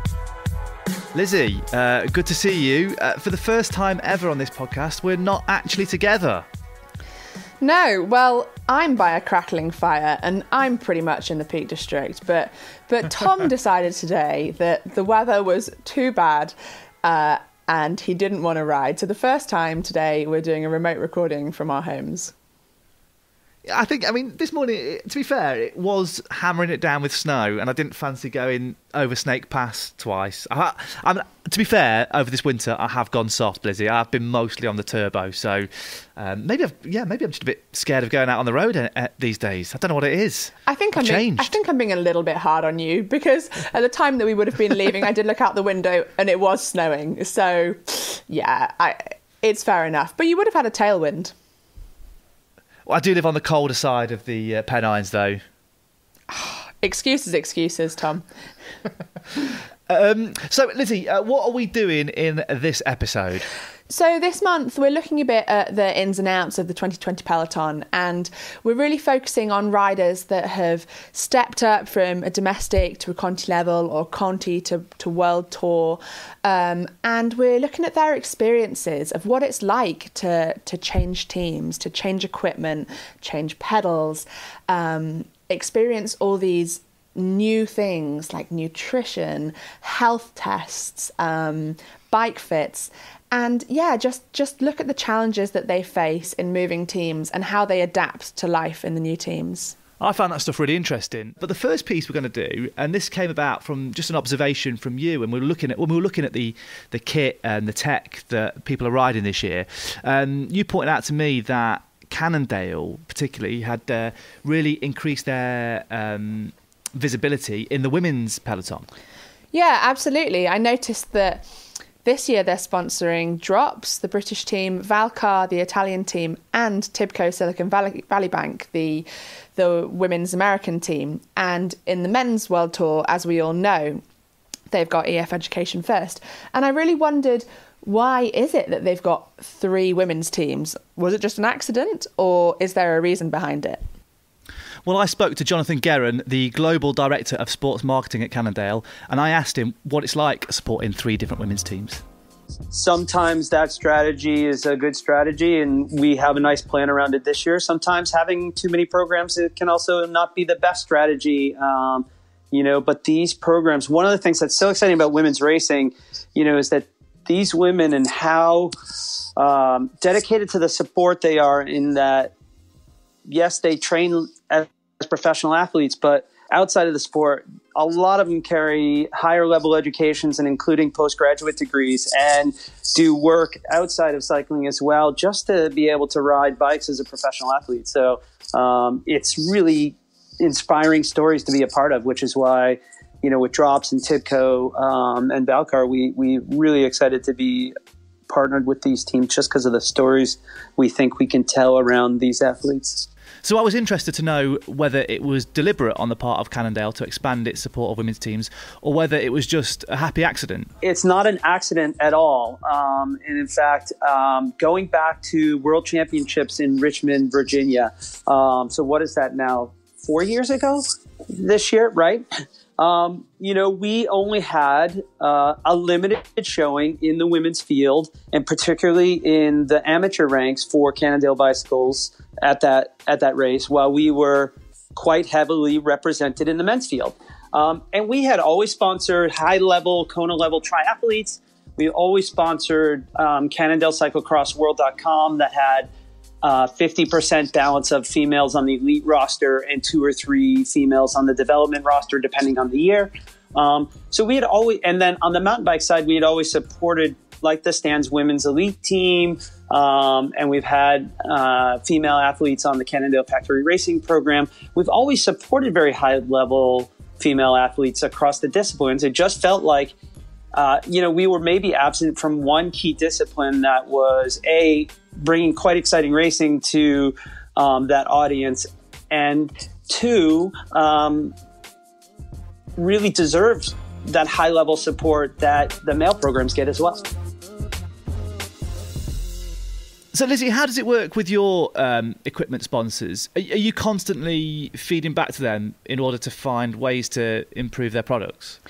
Lizzy, uh, good to see you. Uh, for the first time ever on this podcast, we're not actually together. No, well, I'm by a crackling fire and I'm pretty much in the Peak District. But but Tom decided today that the weather was too bad uh, and he didn't want to ride. So the first time today, we're doing a remote recording from our homes. I think, I mean, this morning, to be fair, it was hammering it down with snow, and I didn't fancy going over Snake Pass twice. I, I'm, to be fair, over this winter, I have gone soft, Lizzy. I've been mostly on the turbo, so um, maybe, I've, yeah, maybe I'm just a bit scared of going out on the road uh, uh these days. I don't know what it is. I think I'm being, I think I'm being a little bit hard on you because at the time that we would have been leaving, I did look out the window and it was snowing. So, yeah, I, it's fair enough. But you would have had a tailwind. I do live on the colder side of the uh, Pennines, though. excuses, excuses, Tom. um, so, Lizzy, uh, what are we doing in this episode? So, this month we're looking a bit at the ins and outs of the 2020 peloton, and we're really focusing on riders that have stepped up from a domestic to a Conti level or Conti to, to World Tour. Um, and we're looking at their experiences of what it's like to, to change teams, to change equipment, change pedals, um, experience all these new things like nutrition, health tests, um, bike fits and yeah just just look at the challenges that they face in moving teams and how they adapt to life in the new teams I found that stuff really interesting. But the first piece we're going to do, and this came about from just an observation from you, when we were looking at when we were looking at the the kit and the tech that people are riding this year. Um, you pointed out to me that Cannondale, particularly, had uh, increased increased their um, visibility in the women's peloton. Yeah, absolutely. I noticed that this year, they're sponsoring Drops, the British team, Valcar, the Italian team, and Tibco Silicon Valley, Valley Bank, the the women's American team. And in the men's world tour, as we all know, they've got EF Education first. And I really wondered why is it that they've got three women's teams? Was it just an accident, or is there a reason behind it? Well, I spoke to Jonathan Geran, the Global Director of Sports Marketing at Cannondale, and I asked him what it's like supporting three different women's teams. Sometimes that strategy is a good strategy, and we have a nice plan around it this year. Sometimes having too many programs it can also not be the best strategy. Um, you know, but these programs, one of the things that's so exciting about women's racing, you know, is that these women and how um, dedicated to the support they are in that yes, they train as professional athletes, but outside of the sport, a lot of them carry higher level educations and including postgraduate degrees and do work outside of cycling as well, just to be able to ride bikes as a professional athlete. So um, it's really inspiring stories to be a part of, which is why, you know, with Drops and Tibco um, and Valcar, we we really excited to be partnered with these teams just because of the stories we think we can tell around these athletes. So I was interested to know whether it was deliberate on the part of Cannondale to expand its support of women's teams, or whether it was just a happy accident. It's not an accident at all. Um, and in fact, um, going back to World Championships in Richmond, Virginia. Um, so what is that now? Four years ago, this year, right? Um, you know, we only had uh, a limited showing in the women's field, and particularly in the amateur ranks for Cannondale bicycles at that at that race, while we were quite heavily represented in the men's field. Um, and we had always sponsored high level, Kona level triathletes. We always sponsored um, Cannondale Cyclocross World.com that had uh, 50% balance of females on the elite roster and two or three females on the development roster, depending on the year. Um, so we had always, and then on the mountain bike side, we had always supported like the Stan's women's elite team, um, and we've had uh, female athletes on the Cannondale Factory Racing program. We've always supported very high level female athletes across the disciplines. It just felt like, uh, you know, we were maybe absent from one key discipline that was a bringing quite exciting racing to um, that audience and two, um, really deserves that high level support that the male programs get as well. So, Lizzy, how does it work with your um, equipment sponsors? Are, are, you constantly feeding back to them in order to find ways to improve their products?